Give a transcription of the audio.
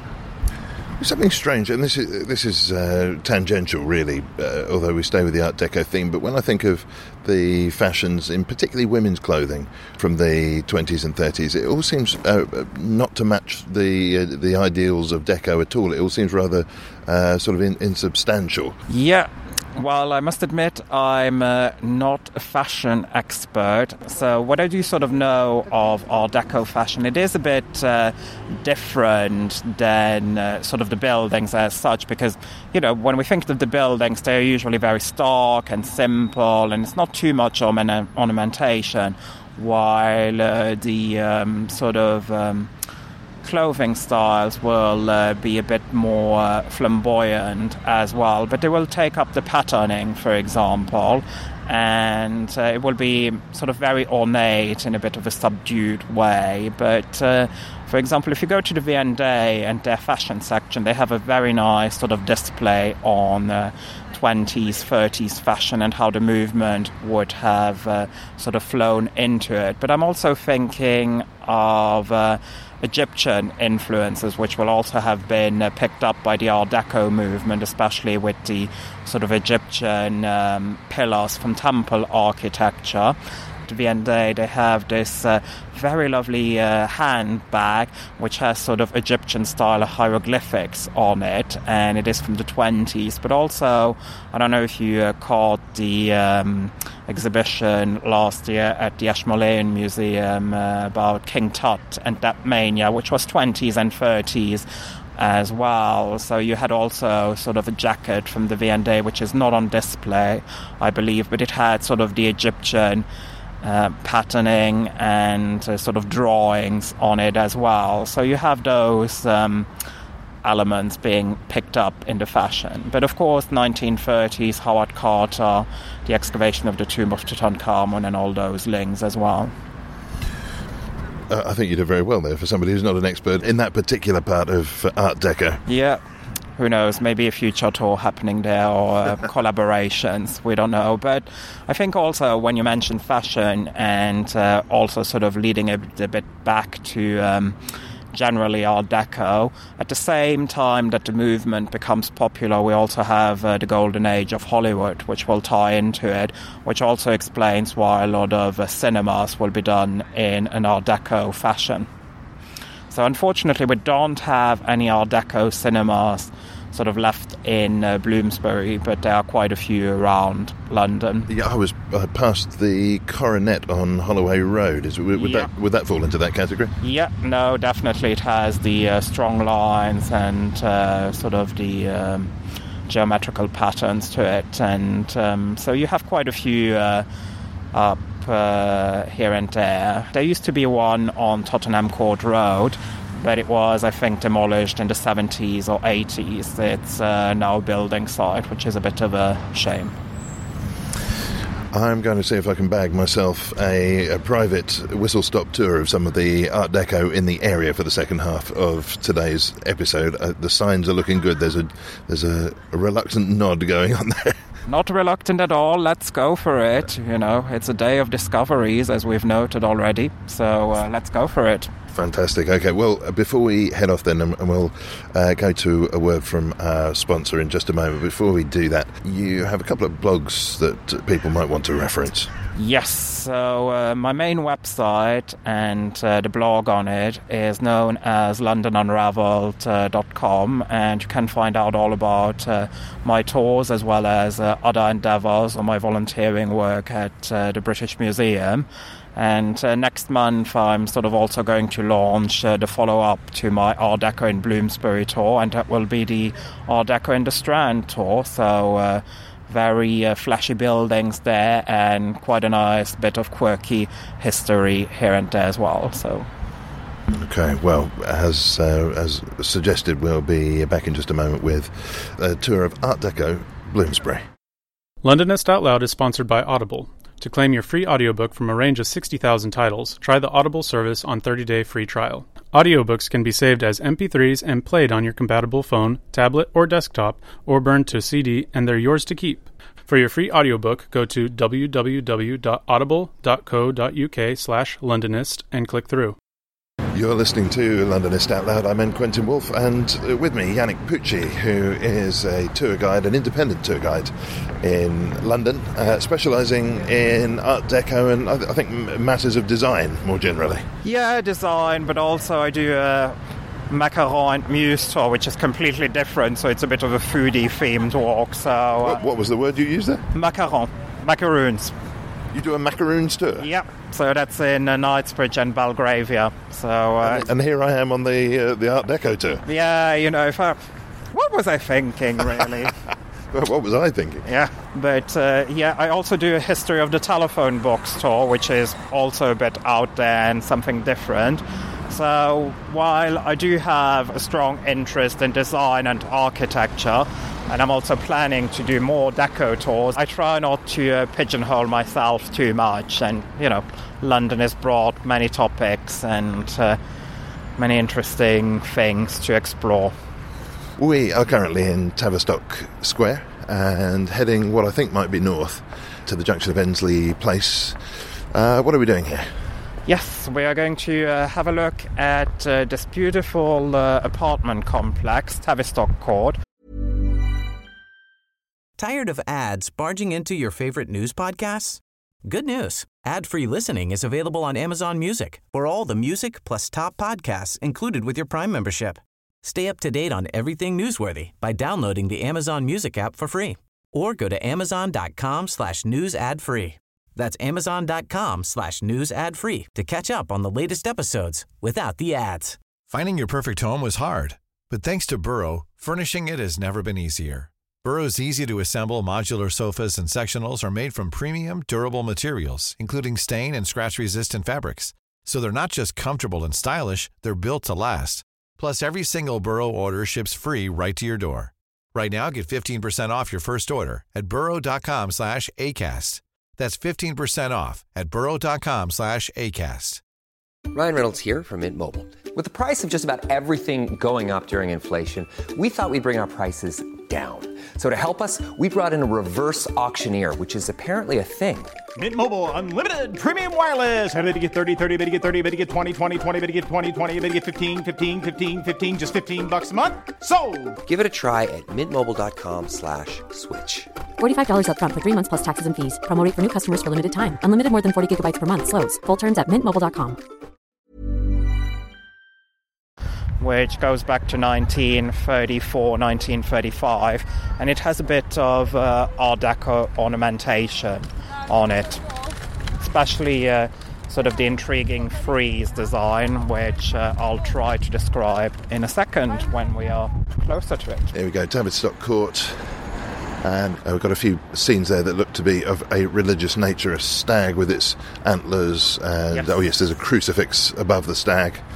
Something strange, and this is this is uh, tangential, really. Uh, although we stay with the Art Deco theme, but when I think of the fashions, in particularly women's clothing from the 20s and 30s, it all seems uh, not to match the uh, the ideals of Deco at all. It all seems rather uh, sort of in, insubstantial. Yeah, well, I must admit, I'm uh, not a fashion expert. So, what I do sort of know of Art Deco fashion, it is a bit uh, different than uh, sort of the buildings as such, because, you know, when we think of the buildings, they're usually very stark and simple, and it's not too much ornamentation, while uh, the um, sort of um, clothing styles will uh, be a bit more uh, flamboyant as well, but they will take up the patterning, for example, and uh, it will be sort of very ornate in a bit of a subdued way. But uh, for example, if you go to the V&A and their fashion section, they have a very nice sort of display on 20s, uh, 30s fashion and how the movement would have uh, sort of flown into it. But I'm also thinking of Egyptian influences, which will also have been uh, picked up by the Art Deco movement, especially with the sort of Egyptian um, pillars from temple architecture. At the end they have this uh, very lovely uh, handbag which has sort of Egyptian style hieroglyphics on it, and it is from the 20s. But also, I don't know if you uh, caught the um, exhibition last year at the Ashmolean Museum uh, about King Tut and that mania, which was 20s and 30s as well. So you had also sort of a jacket from the V&A, which is not on display, I believe, but it had sort of the Egyptian uh, patterning and uh, sort of drawings on it as well. So you have those um, elements being picked up in the fashion. But of course, 1930s, Howard Carter, the excavation of the tomb of Tutankhamun, and all those links as well. Uh, I think you did very well there for somebody who's not an expert in that particular part of Art Deco. Yeah, who knows, maybe a future tour happening there or uh, collaborations. We don't know. But I think also when you mention fashion and uh, also sort of leading a, a bit back to. Um, generally Art Deco. At the same time that the movement becomes popular, we also have uh, the golden age of Hollywood, which will tie into it, which also explains why a lot of uh, cinemas will be done in an Art Deco fashion. So unfortunately, we don't have any Art Deco cinemas sort of left in uh, Bloomsbury, but there are quite a few around London. Yeah, I was uh, past the Coronet on Holloway Road. Is would, yeah. that would that fall into that category? Yeah, no, definitely. It has the uh, strong lines and uh, sort of the. Um, geometrical patterns to it, and um, so you have quite a few uh, here and there. There used to be one on Tottenham Court Road, but it was, I think, demolished in the 70s or 80s. It's uh, now a building site, which is a bit of a shame. I'm going to see if I can bag myself a, a, private whistle stop tour of some of the Art Deco in the area for the second half of today's episode. Uh, the signs are looking good. There's a there's a reluctant nod going on there. Not reluctant at all. Let's go for it. You know, it's a day of discoveries, as we've noted already. So uh, let's go for it. Fantastic. Okay, well, uh, before we head off then, and we'll uh, go to a word from our sponsor in just a moment, before we do that, you have a couple of blogs that people might want to reference. Yes, so uh, my main website and uh, the blog on it is known as londonunraveled.com, and you can find out all about uh, my tours as well as uh, other endeavours or my volunteering work at uh, the British Museum. And uh, next month, I'm sort of also going to launch the follow up to my Art Deco in Bloomsbury tour, and that will be the Art Deco in the Strand tour. So, very uh, flashy buildings there, and quite a nice bit of quirky history here and there as well. So, Okay, well, as uh, as suggested, we'll be back in just a moment with a tour of Art Deco Bloomsbury. Londonist Out Loud is sponsored by Audible. To claim your free audiobook from a range of 60,000 titles, try the Audible service on 30-day free trial. Audiobooks can be saved as MP3s and played on your compatible phone, tablet, or desktop, or burned to CD, and they're yours to keep. For your free audiobook, go to www.audible.co.uk slash Londonist and click through. You're listening to Londonist Out Loud. I'm N. Quentin Woolf, and uh, with me, Yannick Pucci, who is a tour guide, an independent tour guide in London, uh, specialising in Art Deco and I, th- I think matters of design more generally. Yeah, design, but also I do a macaron and muse tour, which is completely different. So it's a bit of a foodie themed walk. So uh, What, what was the word you used there? macaron, macaroons. You do a macaroons tour. Yep. So that's in uh, Knightsbridge and Belgravia. So uh, And here I am on the uh, the Art Deco tour. yeah, you know, I, what was I thinking really? What was I thinking? Yeah, but uh, yeah, I also do a history of the telephone box tour, which is also a bit out there and something different. So while I do have a strong interest in design and architecture, and I'm also planning to do more deco tours, I try not to uh, pigeonhole myself too much. And you know, London has brought many topics and uh, many interesting things to explore. We are currently in Tavistock Square and heading what I think might be north to the junction of Endsleigh Place. Uh, what are we doing here? Yes, we are going to uh, have a look at uh, this beautiful uh, apartment complex, Tavistock Court. Tired of ads barging into your favorite news podcasts? Good news. Ad-free listening is available on Amazon Music for all the music plus top podcasts included with your Prime membership. Stay up to date on everything newsworthy by downloading the Amazon Music app for free or go to amazon.com slash news ad free. That's amazon.com slash news ad free to catch up on the latest episodes without the ads. Finding your perfect home was hard, but thanks to Burrow, furnishing it has never been easier. Burrow's easy to assemble modular sofas and sectionals are made from premium, durable materials, including stain and scratch resistant fabrics. So they're not just comfortable and stylish, they're built to last. Plus, every single Burrow order ships free right to your door. Right now, get 15% off your first order at burrow.com slash ACAST. That's 15% off at burrow.com slash ACAST. Ryan Reynolds here from Mint Mobile. With the price of just about everything going up during inflation, we thought we'd bring our prices down. So to help us, we brought in a reverse auctioneer, which is apparently a thing. Mint Mobile unlimited premium wireless. Ready to get 30, 30, bit to get 30, bit to get 20, 20, 20, bit to get 20, 20, bit to get 15, 15, 15, 15 just 15 bucks a month. So, Give it a try at mintmobile.com slash switch. $45 up front for three months plus taxes and fees. Promo for new customers for limited time. Unlimited more than 40 gigabytes per month. Slows. Full terms at mintmobile.com. which goes back to 1934, 1935, and it has a bit of uh, Art Deco ornamentation on it, especially uh, sort of the intriguing frieze design, which uh, I'll try to describe in a second when we are closer to it. Here we go, Tavistock Court. And uh, we've got a few scenes there that look to be of a religious nature. A stag with its antlers, and Yes. oh yes, there's a crucifix above the stag.